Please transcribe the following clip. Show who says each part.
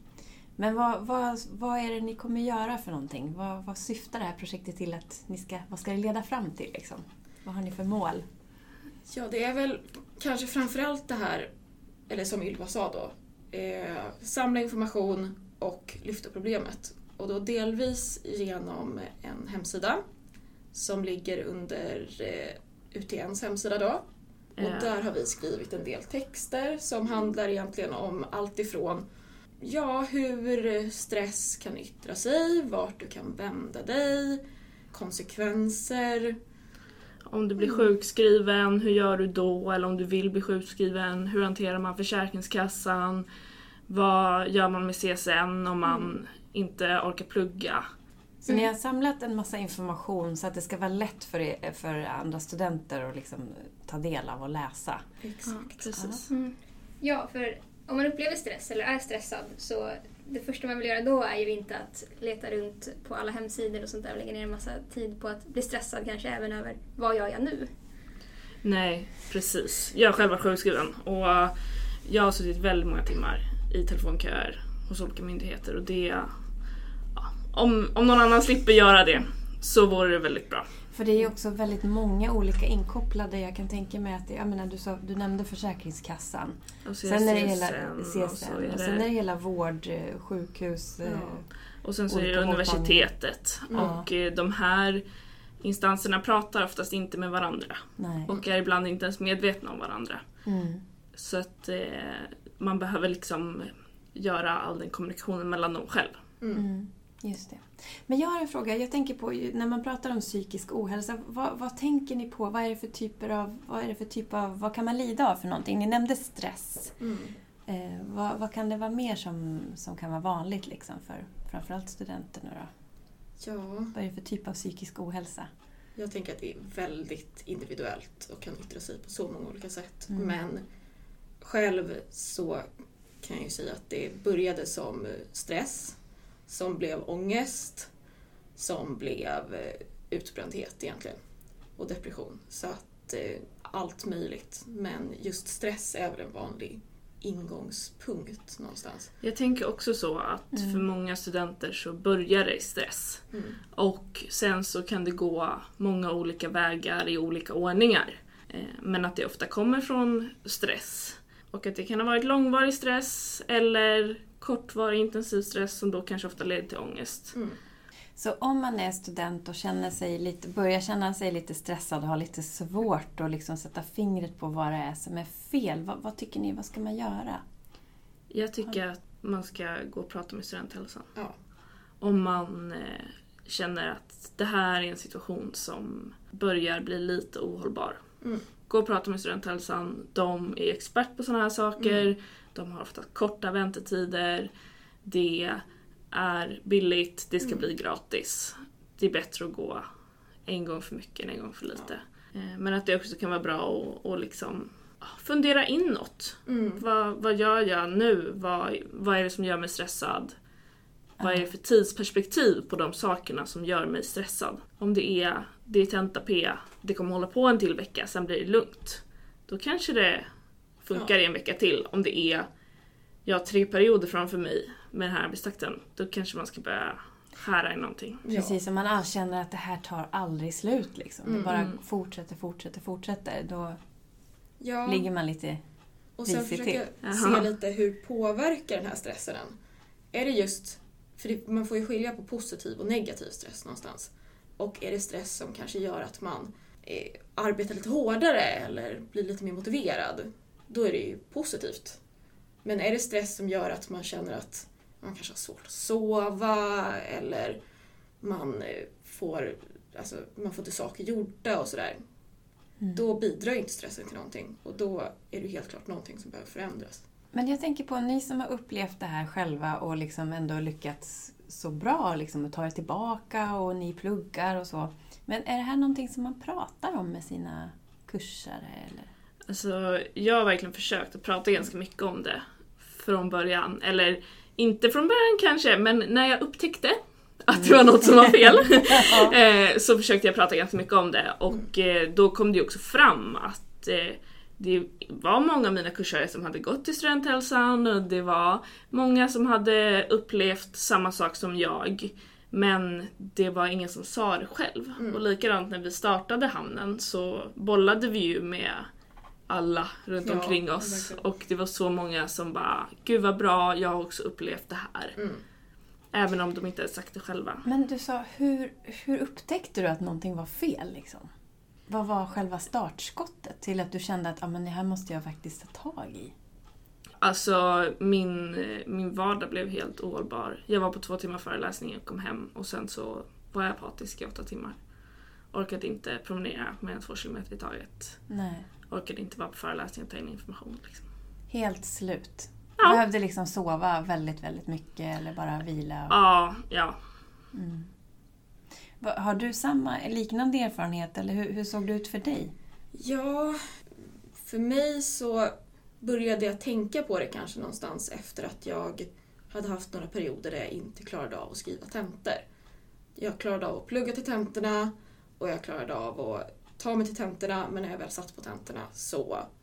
Speaker 1: Men vad, vad, vad är det ni kommer göra för någonting? Vad, vad syftar det här projektet till att ni ska, vad ska det leda fram till liksom? Vad har ni för mål?
Speaker 2: Ja, det är väl kanske framförallt det här, eller som Ylva sa då, eh, samla information och lyfta problemet. Och då delvis genom en hemsida som ligger under eh, UTNs hemsida då. Och där har vi skrivit en del texter som handlar egentligen om allt ifrån ja, hur stress kan yttra sig, vart du kan vända dig, konsekvenser,
Speaker 3: Om du blir
Speaker 2: Mm.
Speaker 3: sjukskriven, hur gör du då? Eller om du vill bli sjukskriven, hur hanterar man Försäkringskassan? Vad gör man med CSN om man
Speaker 2: Mm.
Speaker 3: inte orkar plugga?
Speaker 1: Så
Speaker 2: Mm.
Speaker 1: ni har samlat en massa information så att det ska vara lätt för, er, för andra studenter att liksom ta del av och läsa.
Speaker 3: Ja,
Speaker 2: Exakt.
Speaker 3: precis.
Speaker 4: Mm. Ja, för om man upplever stress eller är stressad så det första man vill göra då är ju inte att leta runt på alla hemsidor och sånt där och lägga ner en massa tid på att bli stressad kanske även över vad gör jag nu?
Speaker 3: Nej, precis. Jag har själv varit sjukskriven och jag har suttit väldigt många timmar i telefonköer hos olika myndigheter och det... Ja, om, om någon annan slipper göra det så vore det väldigt bra.
Speaker 1: För det är också väldigt många olika inkopplade. Jag kan tänka mig att, det- jag menar, du, sa, du nämnde Försäkringskassan.
Speaker 3: Och så
Speaker 1: Sen är det hela
Speaker 3: CSN och så är
Speaker 1: och sen är det hela vård, eh, sjukhus. eh,
Speaker 3: Ja. Och sen så är det universitetet.
Speaker 1: Mm.
Speaker 3: Och eh, de här instanserna pratar oftast inte med varandra.
Speaker 1: Nej.
Speaker 3: Och är ibland inte ens medvetna om varandra.
Speaker 1: Mm.
Speaker 3: Så att eh, man behöver liksom göra all den kommunikationen mellan dem själv.
Speaker 2: Mm.
Speaker 1: Just det. Men jag har en fråga. Jag tänker på, när man pratar om psykisk ohälsa, vad, vad tänker ni på? Vad är det för typer av, vad är det för typ av, vad kan man lida av för någonting? Ni nämnde stress.
Speaker 2: Mm.
Speaker 1: Eh, vad, vad kan det vara mer som, som kan vara vanligt liksom för framförallt studenter nu då?
Speaker 2: Ja,
Speaker 1: Vad är det för typ av psykisk ohälsa?
Speaker 2: jag tänker att det är väldigt individuellt och kan yttra sig på så många olika sätt.
Speaker 1: Mm.
Speaker 2: Men själv så kan jag ju säga att det började som stress, som blev ångest, som blev eh, utbrändhet egentligen och depression. Så att eh, allt möjligt. Men just stress är väl en vanlig ingångspunkt någonstans.
Speaker 3: Jag tänker också så att
Speaker 1: Mm.
Speaker 3: för många studenter så börjar det i stress.
Speaker 2: Mm.
Speaker 3: Och sen så kan det gå många olika vägar i olika ordningar. Eh, Men att det ofta kommer från stress. Och att det kan ha varit långvarig stress eller kortvarig intensiv stress som då kanske ofta leder till ångest.
Speaker 2: Mm.
Speaker 1: Så om man är student och känner sig lite, börjar känna sig lite stressad och har lite svårt att liksom sätta fingret på vad det är som är fel, vad, vad tycker ni, vad ska man göra?
Speaker 3: Jag tycker att man ska gå och prata med studenthälsan.
Speaker 2: Ja.
Speaker 3: Om man eh, känner att det här är en situation som börjar bli lite ohållbar.
Speaker 2: Mm.
Speaker 3: Gå och prata med studenthälsan. De är expert på sådana här saker. De har ofta korta väntetider. Det är billigt, det ska
Speaker 2: Mm.
Speaker 3: bli gratis. Det är bättre att gå en gång för mycket än en gång för lite. Eh, Men att det också kan vara bra att, att liksom ja, fundera inåt.
Speaker 2: Mm.
Speaker 3: Vad, vad gör jag nu? Vad, vad är det som gör mig stressad? Vad är det för tidsperspektiv på de sakerna som gör mig stressad? Om det är, det är tenta P, det kommer hålla på en till vecka, sen blir det lugnt. Då kanske det funkar i en vecka till. Om det är, jag har tre perioder framför mig med den här arbetstakten, då kanske man ska börja skära i någonting.
Speaker 2: Ja.
Speaker 1: Precis, om man känner att det här tar aldrig slut liksom. Det
Speaker 2: Mm.
Speaker 1: bara
Speaker 3: Mm.
Speaker 1: fortsätter, fortsätter, fortsätter. Då
Speaker 2: Ja.
Speaker 1: ligger man lite...
Speaker 2: Och sen försöka
Speaker 3: Jaha.
Speaker 2: se lite hur påverkar den här stressen en? Är det just, för det, man får ju skilja på positiv och negativ stress någonstans. Och är det stress som kanske gör att man eh, arbetar lite hårdare eller blir lite mer motiverad, då är det ju positivt. Men är det stress som gör att man känner att man kanske har svårt att sova eller man eh, får, alltså, man får inte saker gjorda och sådär.
Speaker 1: Mm.
Speaker 2: Då bidrar ju inte stressen till någonting och då är det helt klart någonting som behöver förändras.
Speaker 1: Men jag tänker på ni som har upplevt det här själva och liksom ändå lyckats så bra liksom, att ta er tillbaka och ni pluggar och så. Men är det här någonting som man pratar om med sina kursare? Eller?
Speaker 3: Alltså, jag har verkligen försökt att prata ganska mycket om det från början. Eller inte från början kanske, men när jag upptäckte att det var något som var fel eh, så försökte jag prata ganska mycket om det. Och eh, då kom det ju också fram att eh, det var många av mina kursare som hade gått till studenthälsan och det var många som hade upplevt samma sak som jag. Men det var ingen som sa det själv.
Speaker 2: Mm.
Speaker 3: Och likadant när vi startade hamnen så bollade vi ju med alla runt
Speaker 2: Ja,
Speaker 3: omkring oss.
Speaker 2: verkligen.
Speaker 3: Och det var så många som bara “Gud vad bra, jag har också upplevt det här”.
Speaker 2: Mm.
Speaker 3: Även om de inte hade sagt det själva.
Speaker 1: Men du sa, hur, hur upptäckte du att någonting var fel? Liksom? Vad var själva startskottet till att du kände att ah, men det här måste jag faktiskt ta tag i?
Speaker 3: Alltså min, min vardag blev helt ohållbar. Jag var på två timmar föreläsning och kom hem och sen så var jag apatisk i åtta timmar. Orkade inte promenera mer än två kilometer i taget.
Speaker 1: Nej.
Speaker 3: Orkade inte vara på föreläsning och ta in information. Liksom.
Speaker 1: Helt slut.
Speaker 3: Ja.
Speaker 1: Behövde liksom sova väldigt, väldigt mycket eller bara vila?
Speaker 3: Ja, ja.
Speaker 1: Mm. Har du samma, liknande erfarenhet eller hur, hur såg det ut för dig?
Speaker 2: Ja, för mig så började jag tänka på det kanske någonstans efter att jag hade haft några perioder där jag inte klarade av att skriva tentor. Jag klarade av att plugga till tentorna och jag klarade av att ta mig till tentorna men när jag väl satt på tentorna så